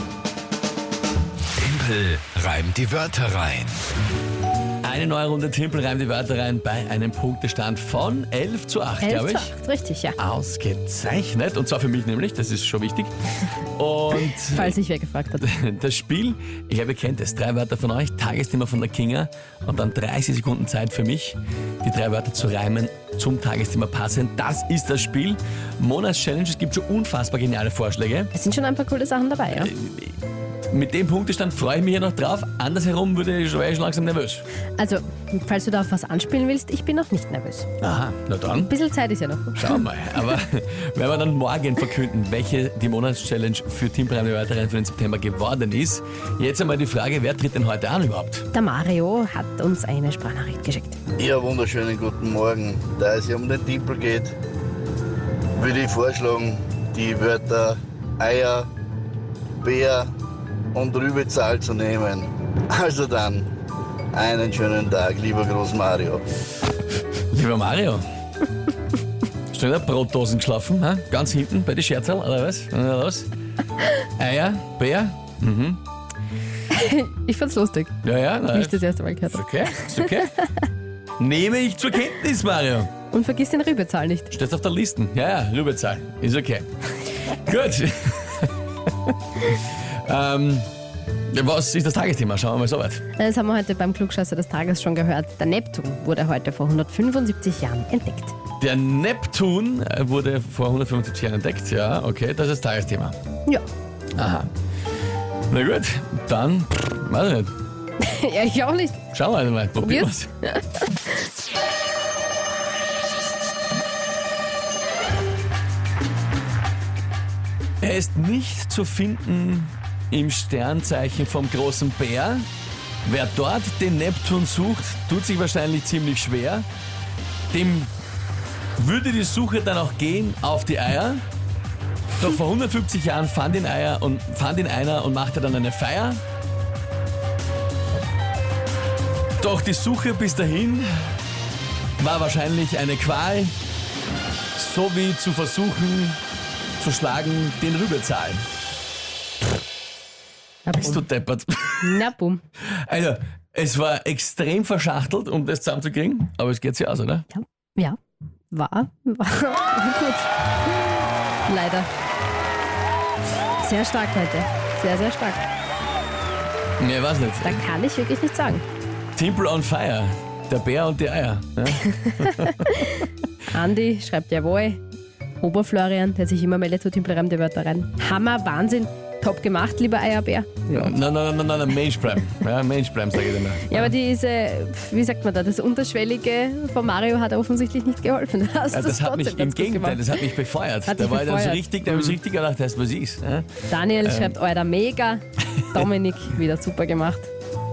Tempel reimt die Wörter rein. Eine neue Runde Timpel reimt die Wörter rein bei einem Punktestand von 11 zu 8, Elf glaube zu ich. acht, richtig, ja. Ausgezeichnet. Und zwar für mich nämlich, das ist schon wichtig. Und Falls sich wer gefragt hat. das Spiel, ich habe ihr kennt es, drei Wörter von euch, Tagesthema von der Kinga und dann 30 Sekunden Zeit für mich, die drei Wörter zu reimen zum Tagesthema passend. Das ist das Spiel. Monatschallenge, es gibt schon unfassbar geniale Vorschläge. Es sind schon ein paar coole Sachen dabei, ja. Äh. Mit dem Punktestand freue ich mich ja noch drauf. Andersherum würde ich wäre ich schon langsam nervös. Also, falls du da auf was anspielen willst, ich bin noch nicht nervös. Ein Aha, na dann. bisschen Zeit ist ja noch. Schauen wir mal. Aber wenn wir dann morgen verkünden, welche die Monatschallenge für Team Prime weiterhin für den September geworden ist, jetzt einmal die Frage, wer tritt denn heute an überhaupt? Der Mario hat uns eine Sprachnachricht geschickt. Ja, wunderschönen guten Morgen. Da es ja um den Timpel geht, würde ich vorschlagen, die Wörter Eier, Bär und Rübezahl zu nehmen. Also dann, einen schönen Tag, lieber Groß Mario. Lieber Mario. Hast du in der Brotdosen geschlafen? Ha? Ganz hinten bei den Scherzerl, oder was? Oder was? Eier, Bär? Ich fand's lustig, Ja, ja. Na, wie ich das erste Mal gehört ist habe. okay, ist okay. Nehme ich zur Kenntnis, Mario. Und vergiss den Rübezahl nicht. Steht auf der Liste. Ja, ja, Rübezahl. Ist okay. Gut. ähm, was ist das Tagesthema? Schauen wir mal so weit. Das haben wir heute beim Klugscheißer des Tages schon gehört. Der Neptun wurde heute vor 175 Jahren entdeckt. Der Neptun äh, wurde vor 175 Jahren entdeckt. Ja, okay, das ist das Tagesthema. Ja, Aha. Na gut, dann, pff, weiß ich nicht. ja ich auch nicht. Schauen wir einfach mal. Probieren Probier's. wir's. Er ist nicht zu finden im Sternzeichen vom großen Bär. Wer dort den Neptun sucht, tut sich wahrscheinlich ziemlich schwer. Dem würde die Suche dann auch gehen auf die Eier. Doch vor 150 Jahren fand ihn, Eier und, fand ihn einer und machte dann eine Feier. Doch die Suche bis dahin war wahrscheinlich eine Qual, so wie zu versuchen, zu schlagen den Rübezahl. Na Bist du bumm. deppert. Na bumm. Also, es war extrem verschachtelt, um das zusammenzukriegen, aber es geht sich aus, oder? Ja, ja. War. War gut. Leider. Sehr stark heute. Sehr, sehr stark. Nee, weiß nicht. Da kann ich wirklich nichts sagen. Temple on Fire. Der Bär und die Eier. Ja? Andi schreibt jawohl. Oberflorian, der sich immer meldet, tut ihm die Wörter rein. Hammer, Wahnsinn. Top gemacht, lieber Eierbär. Nein, nein, nein, nein, nein, Mensch bleiben. Ja, Mensch bleiben, sage ich dir mal. Ja, aber diese, pf, wie sagt man da, das Unterschwellige von Mario hat offensichtlich nicht geholfen. Hast Ja, das, das hat mich, trotzdem im ganz gut Gegenteil, gemacht. das hat mich befeuert. Hat da dich war ich dann so befeuert. Mhm. richtig, da habe ich so richtig gedacht, heißt, was ist. Ja? Daniel Ähm. schreibt, euer Mega. Dominik, wieder super gemacht.